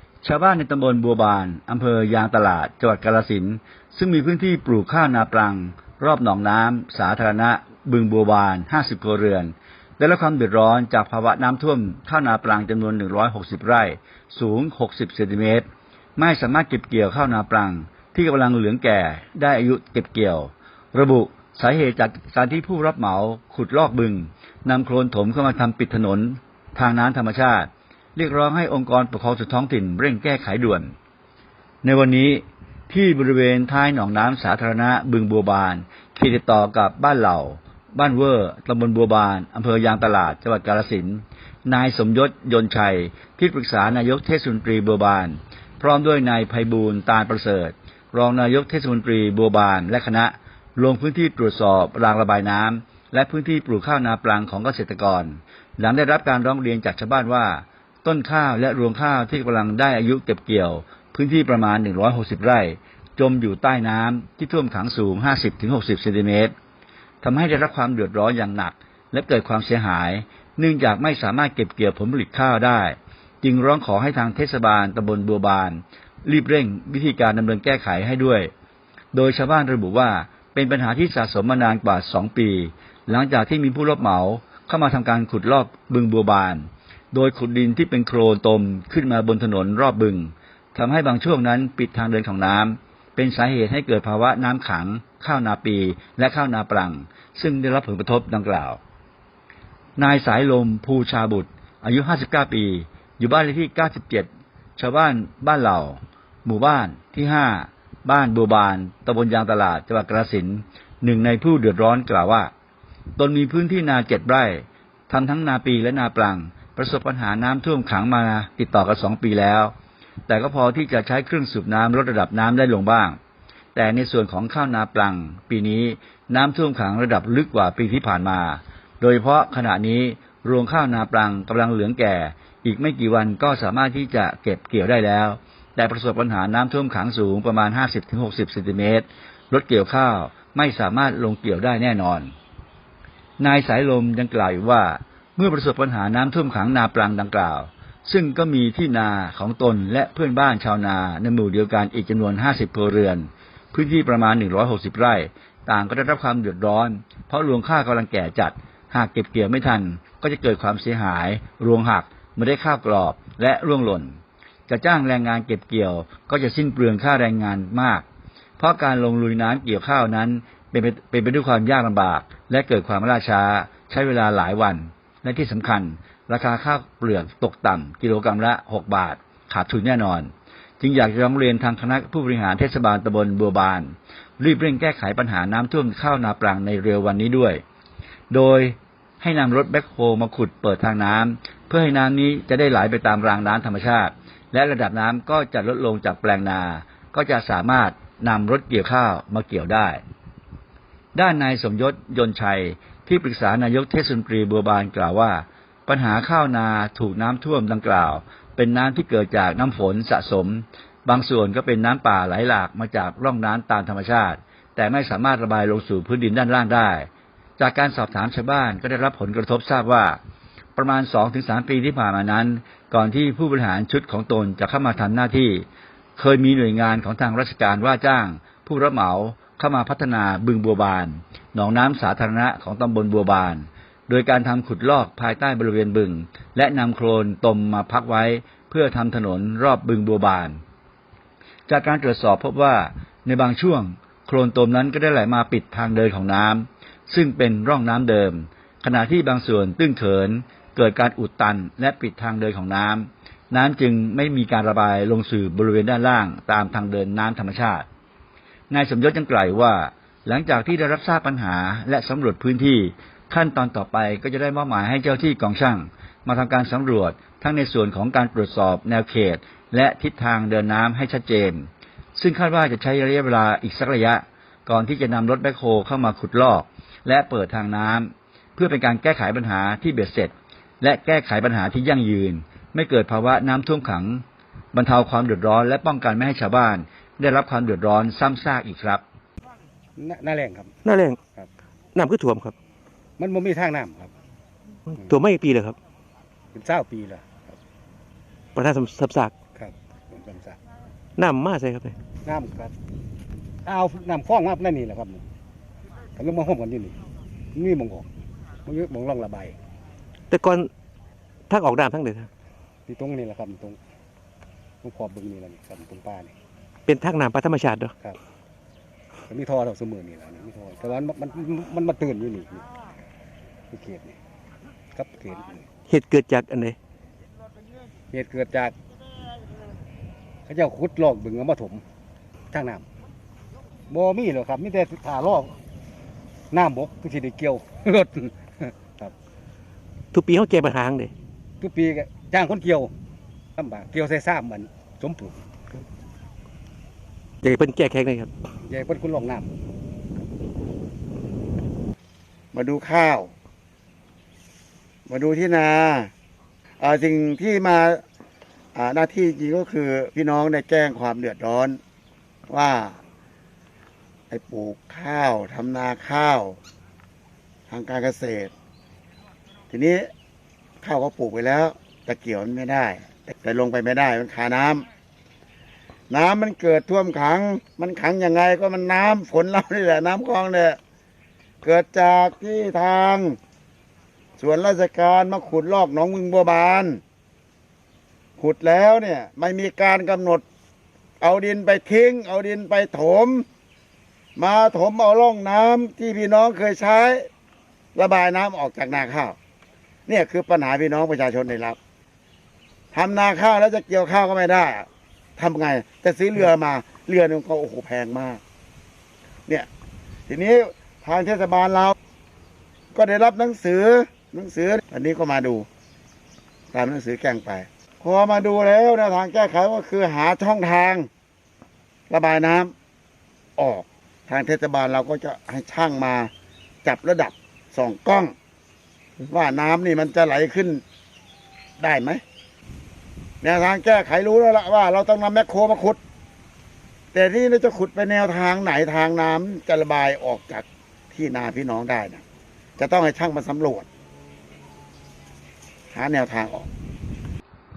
ชาวบ้านในตำบลบัวบานอำเภอยางตลาดจังหวัดกาฬสินซึ่งมีพื้นที่ปลูกข้าวนาปรัง รอบหนองน้ำสาธารณะ บึงบัวบาน 50 ครัวเรือนได้รับความเดือดร้อนจากภาวะน้ำท่วมข้าวนาปรังจำนวน 160 ไร่ สูง 60 เซนติเมตร ไม่สามารถเก็บเกี่ยวข้าวนาปรัง ที่กำลังเหลืองแก่ได้อายุเก็บเกี่ยว ระบุ สาเหตุจากการที่ผู้รับเหมาขุดลอกบึงนำโคลนถมเข้ามาทำปิดถนน ทางน้ำธรรมชาติ เรียกร้องให้องค์กรปกครองส่วนท้องถิ่นเร่งแก้ไขด่วน ในวันนี้ที่บริเวณท้ายหนองน้ำสาธารณะบึงบัวบานเขตติดต่อกับบ้านเหล่า บ้านเวอร์ตำบลบัวบานอำเภอยางตลาดจังหวัดกาฬสินธุ์นายสมยศยนชัย ที่ปรึกษานายกเทศมนตรีบัวบาน พร้อมด้วยนายไพบูลตาลประเสริฐ รองนายกเทศมนตรีบัวบานและคณะ ลงพื้นที่ตรวจสอบรางระบายน้ำและพื้นที่ปลูกข้าวนาปลังของเกษตรกร หลังได้รับการร้องเรียนจากชาวบ้านว่า ต้นข้าวและรวงข้าวที่กำลังได้อายุเก็บเกี่ยว พื้นที่ประมาณ 160 ไร่ จมอยู่ใต้น้ำที่ท่วมขังสูง 50-60เซนติเมตรทำให้ได้รับความเดือดร้อนอย่างหนัก และเกิดความเสียหาย เนื่องจากไม่สามารถเก็บเกี่ยวผลผลิตข้าวได้ จึงร้องขอให้ทางเทศบาลตำบลบัวบาน รีบเร่งวิธีการดำเนินแก้ไขให้ด้วย โดยชาวบ้านระบุว่า เป็นปัญหาที่สะสมมานานกว่า2ปี หลังจากที่มีผู้รับเหมาเข้ามาทำการขุดลอกบึงบัวบาน โดยขุดดินที่เป็นโคลนตมขึ้นมาบนถนนรอบบึงทำให้บางช่วงนั้นปิดทางเดินของน้ำเป็นสาเหตุให้เกิดภาวะน้ำขัง ข้าวนาปีและข้าวนาปรัง ซึ่งได้รับผลกระทบดังกล่าว นายสายลมภูชาบุตร อายุ 59 ปี อยู่บ้านเลขที่ 97 ชาวบ้านบ้านเหล่า หมู่บ้านที่ 5 บ้านบัวบานตำบลยางตลาดจังหวัดกระสินหนึ่งในผู้เดือดร้อนกล่าวว่า ตนมีพื้นที่นาเจ็ดไร่ทำทั้งนาปีและนาปลัง ประสบปัญหาน้ำท่วมขังมาติดต่อกันสองปีแล้ว แต่ก็พอที่จะใช้เครื่องสูบน้ำลดระดับน้ำได้ลงบ้าง แต่ในส่วนของข้าวนาปลัง ปีนี้น้ำท่วมขังระดับลึกกว่าปีที่ผ่านมา โดยเฉพาะขณะนี้รวงข้าวนาปลังกำลังเหลืองแก่ อีกไม่กี่วันก็สามารถที่จะเก็บเกี่ยวได้แล้ว แต่ประสบปัญหาน้ำท่วมขังสูงประมาณ 50-60เซนติเมตรรถเกี่ยวข้าวไม่สามารถลงเกี่ยวได้แน่นอน นายสายลมยังกล่าวอีกว่า เมื่อประสบปัญหาน้ำท่วมขังนาปลังดังกล่าว ซึ่งก็มีที่นาของตนและเพื่อนบ้านชาวนาในหมู่เดียวกันอีกจำนวน 50ครัวเรือน พื้นที่ประมาณ 160 ไร่ ต่างก็ได้รับความเดือดร้อน เพราะรวงข้าวกำลังแก่จัด หากเก็บเกี่ยวไม่ทัน ก็จะเกิดความเสียหาย รวงหักไม่ได้ข้าวกรอบและร่วงหล่น จะจ้างแรงงานเก็บเกี่ยว ก็จะสิ้นเปลืองค่าแรงงานมาก เพราะการลงลุยน้ำเกี่ยวข้าวนั้นเป็นไปเป็นไปด้วยความยากลำบาก และเกิดความล่าช้า ใช้เวลาหลายวัน และที่สำคัญ ราคาข้าวเปลือกตกต่ำกิโลกรรัมละ 6 บาท ขาดทุนแน่นอน จึงอยากจะร้องเรียนทางคณะผู้บริหารเทศบาลตำบลบัวบาน รีบเร่งแก้ไขปัญหาน้ำท่วมข้าวนาปรังในเร็ววันนี้ด้วย โดยให้นำรถแบ็คโฮมาขุดเปิดทางน้ำเพื่อให้น้ำนี้จะได้ไหลไปตามรางน้ำธรรมชาติ และระดับน้ำก็จะลดลงจากแปลงนา ก็จะสามารถนำรถเกี่ยวข้าวมาเกี่ยวได้ ด้านนายสมยศยนชัยที่ปรึกษานายกเทศมนตรีบัวบานกล่าวว่า ปัญหาข้าวนาถูกน้ำท่วมดังกล่าว เป็นน้ำที่เกิดจากน้ำฝนสะสม บางส่วนก็เป็นน้ำป่าไหลหลากมาจากร่องน้ำตามธรรมชาติ แต่ไม่สามารถระบายลงสู่พื้นดินด้านล่างได้ จากการสอบถามชาวบ้านก็ได้รับผลกระทบทราบว่า ประมาณ 2-3 ปีที่ผ่านมานั้น ก่อนที่ผู้บริหารชุดของตนจะเข้ามาทำหน้าที่ เคยมีหน่วยงานของทางราชการว่าจ้าง ผู้รับเหมาเข้ามาพัฒนาบึงบัวบาน หนองน้ำสาธารณะของตำบลบัวบาน โดยการทำขุดลอกภายใต้บริเวณบึง และนำโคลนตมมาพักไว้ เพื่อทำถนนรอบบึงบัวบาน จากการตรวจสอบพบว่าในบางช่วงโคลนตมนั้นก็ได้ไหลมาปิดทางเดินของน้ำซึ่งเป็นร่องน้ำเดิม ขณะที่บางส่วนตื้นเขิน เกิดการอุดตันและปิดทางเดินของน้ำน้ำจึงไม่มีการระบายลงสู่บริเวณด้านล่างตามทางเดินน้ำธรรมชาตินายสมยศยังกล่าวว่า หลังจากที่ได้รับทราบปัญหาและสำรวจพื้นที่ขั้นตอนต่อไปก็จะได้มอบหมายให้เจ้าที่กองช่าง มาทำการสำรวจทั้งในส่วนของการตรวจสอบแนวเขต และทิศทางเดินน้ำให้ชัดเจน ซึ่งคาดว่าจะใช้ระยะเวลาอีกสักระยะ ก่อนที่จะนำรถแบคโฮเข้ามาขุดลอก และเปิดทางน้ำเพื่อเป็นการแก้ไขปัญหาที่เบ็ดเสร็จ และแก้ไขปัญหาที่ยั่งยืน ไม่เกิดภาวะน้ำท่วมขัง บรรเทาความเดือดร้อน และป้องกันไม่ให้ชาวบ้าน ได้รับความเดือดร้อนซ้ำซากอีกครับหน้าหน้าแรงครับหน้าแรงครับน้ำคือท่วมครับ มันบ่มีทางน้ำครับตัวไม่กี่ปีเลยครับเป็นเจ้าปีแล้วครับประธานสับสากครับผมจำสักน้ำมาใส่ครับเนี่ยน้ำครับเอาน้ำคลองมานั่นนี่แหละครับก็ลงมาห้อมกันอยู่นี่มีหมองออกมันมีหมองร่องระบาย แต่ก่อนทางออกน้ำทั้งเดียครับที่ตรงนี้แหละครับตรงตรงขอบบึงนี่แหละนี่ครับตรงป้านี่เป็นทางน้ำปลาธรรมชาติเนาะก็มีท่อเราเสมอนี่แหละนี่มีท่อแต่ว่ามันมันมันมาตื่นอยู่นี่นี่ที่เขตนี่ครับเขตนี่เหตุเกิดจากอันไหนเหตุเกิดจากเขาเจ้าขุดลอกบึงเอามาถมทางน้ำบ่มีหรอกครับมีแต่ถาลอกน้ำบกที่สิได้เกี่ยวรถ ทุกปีเขาแก้ปัญหาจั่งเดยทุกปีก็จ้างคนเกี่ยวลำบากเกี่ยวใส่ซ้ำมันสมปลูกอยากให้เป็นแก้แค้นเลยครับใหญ่เพิ่นคุณลองน้มาดูข้าว มาดูที่นาอ่าสิ่งที่มาอ่าหน้าที่จริงก็คือพี่น้องได้แจ้งความเดือดร้อน ว่าไอ้ปลูกข้าวทำนาข้าว ทางการเกษตร ทีนี้ข้าวก็ปลูกไปแล้วแต่เกี่ยวมันไม่ได้ แต่ลงไปไม่ได้มันขาน้ำน้ำมันเกิดท่วมขัง มันขังยังไงก็มันน้ำฝนเรานี่แหละ น้ำคลองเนี่ยเกิดจากที่ทางส่วนราชการมาขุดลอกหนองมึงบัวบาน ขุดแล้วเนี่ย ไม่มีการกำหนด เอาดินไปทิ้ง เอาดินไปถม มาถมเอาร่องน้ำที่พี่น้องเคยใช้ ระบายน้ำออกจากนาข้าว เนี่ยคือปัญหาพี่น้องประชาชนได้รับทำนาข้าวแล้วจะเกี่ยวข้าวก็ไม่ได้ทำไง แต่ซื้อเรือมาเรือนึงก็โอ้โหแพงมาก เนี่ย ทีนี้ทางเทศบาลเรา ก็ได้รับหนังสือหนังสือ อันนี้ก็มาดู ตามหนังสือแก้งไป พอมาดูแล้วแนวทางแก้ไขก็คือหาช่องทาง ระบายน้ำออกทางเทศบาลเราก็จะให้ช่างมาจับระดับส่องกล้อง ว่าน้ำนี่มันจะไหลขึ้นได้ไหมแนวทางแก้ไขรู้แล้วละว่า เราต้องนำแมคโครมาขุด แต่นี่เราจะขุดไปแนวทางไหนทางน้ำจะระบายออกจากที่นาพี่น้องได้นะจะต้องให้ช่างมาสำรวจ หาแนวทางออก